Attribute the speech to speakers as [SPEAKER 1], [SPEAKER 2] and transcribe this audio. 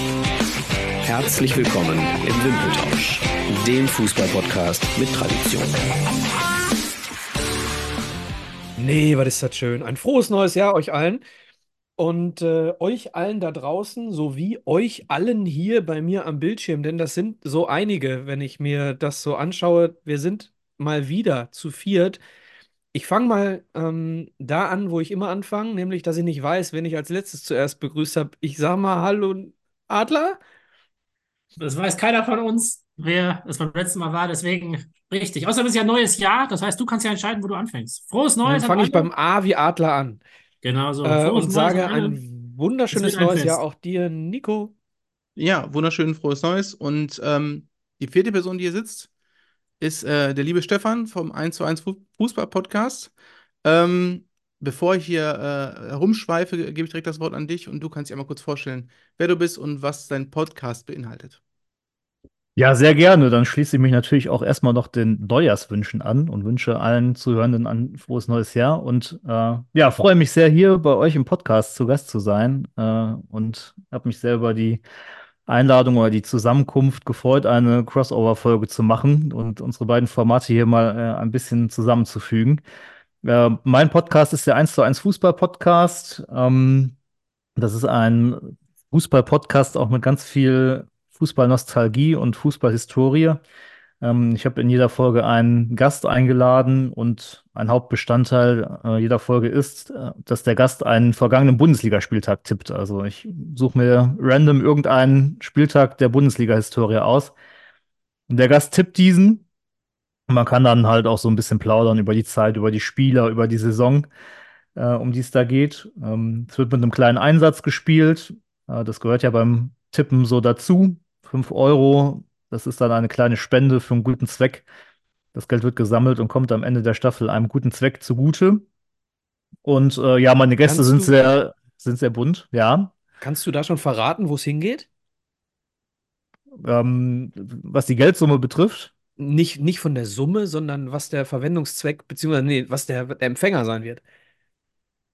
[SPEAKER 1] Herzlich willkommen im Wimpeltausch, dem Fußballpodcast mit Tradition.
[SPEAKER 2] Nee, was ist das schön. Ein frohes neues Jahr euch allen. Und äh, euch allen da draußen, sowie euch allen hier bei mir am Bildschirm, denn das sind so einige, wenn ich mir das so anschaue. Wir sind mal wieder zu viert. Ich fange mal ähm, da an, wo ich immer anfange, nämlich, dass ich nicht weiß, wen ich als letztes zuerst begrüßt habe. Ich sage mal Hallo, Adler.
[SPEAKER 3] Das weiß keiner von uns, wer es beim letzten Mal war, deswegen richtig. Außerdem ist ja ein neues Jahr, das heißt, du kannst ja entscheiden, wo du anfängst. Frohes Neues.
[SPEAKER 2] Dann fange ich beim A wie Adler an.
[SPEAKER 3] Genau so.
[SPEAKER 2] Äh, und sage ein wunderschönes neues Jahr auch dir, Nico.
[SPEAKER 4] Ja, wunderschön frohes Neues. Und ähm, die vierte Person, die hier sitzt, ist äh, der liebe Stefan vom 1 zu 1 Fu- Fußball-Podcast. Ähm, bevor ich hier äh, herumschweife, gebe ich direkt das Wort an dich und du kannst dir einmal kurz vorstellen, wer du bist und was dein Podcast beinhaltet.
[SPEAKER 5] Ja, sehr gerne. Dann schließe ich mich natürlich auch erstmal noch den Neujahrswünschen an und wünsche allen Zuhörenden ein frohes neues Jahr. Und äh, ja, freue mich sehr, hier bei euch im Podcast zu Gast zu sein äh, und habe mich sehr über die Einladung oder die Zusammenkunft gefreut, eine Crossover-Folge zu machen und unsere beiden Formate hier mal äh, ein bisschen zusammenzufügen. Äh, mein Podcast ist der 1 zu 1 Fußball-Podcast. Ähm, das ist ein Fußball-Podcast auch mit ganz viel Fußballnostalgie und Fußballhistorie. Ähm, ich habe in jeder Folge einen Gast eingeladen und ein Hauptbestandteil äh, jeder Folge ist, äh, dass der Gast einen vergangenen Bundesligaspieltag tippt. Also ich suche mir random irgendeinen Spieltag der Bundesliga-Historie aus. Und der Gast tippt diesen. Man kann dann halt auch so ein bisschen plaudern über die Zeit, über die Spieler, über die Saison, äh, um die es da geht. Ähm, es wird mit einem kleinen Einsatz gespielt. Äh, das gehört ja beim Tippen so dazu. 5 Euro, das ist dann eine kleine Spende für einen guten Zweck. Das Geld wird gesammelt und kommt am Ende der Staffel einem guten Zweck zugute. Und äh, ja, meine Gäste
[SPEAKER 2] Kannst
[SPEAKER 5] sind
[SPEAKER 2] du-
[SPEAKER 5] sehr, sind sehr bunt, ja.
[SPEAKER 2] Kannst du da schon verraten, wo es hingeht?
[SPEAKER 5] Ähm, was die Geldsumme betrifft,
[SPEAKER 2] Nicht, nicht von der Summe, sondern was der Verwendungszweck, beziehungsweise nee, was der, der Empfänger sein wird.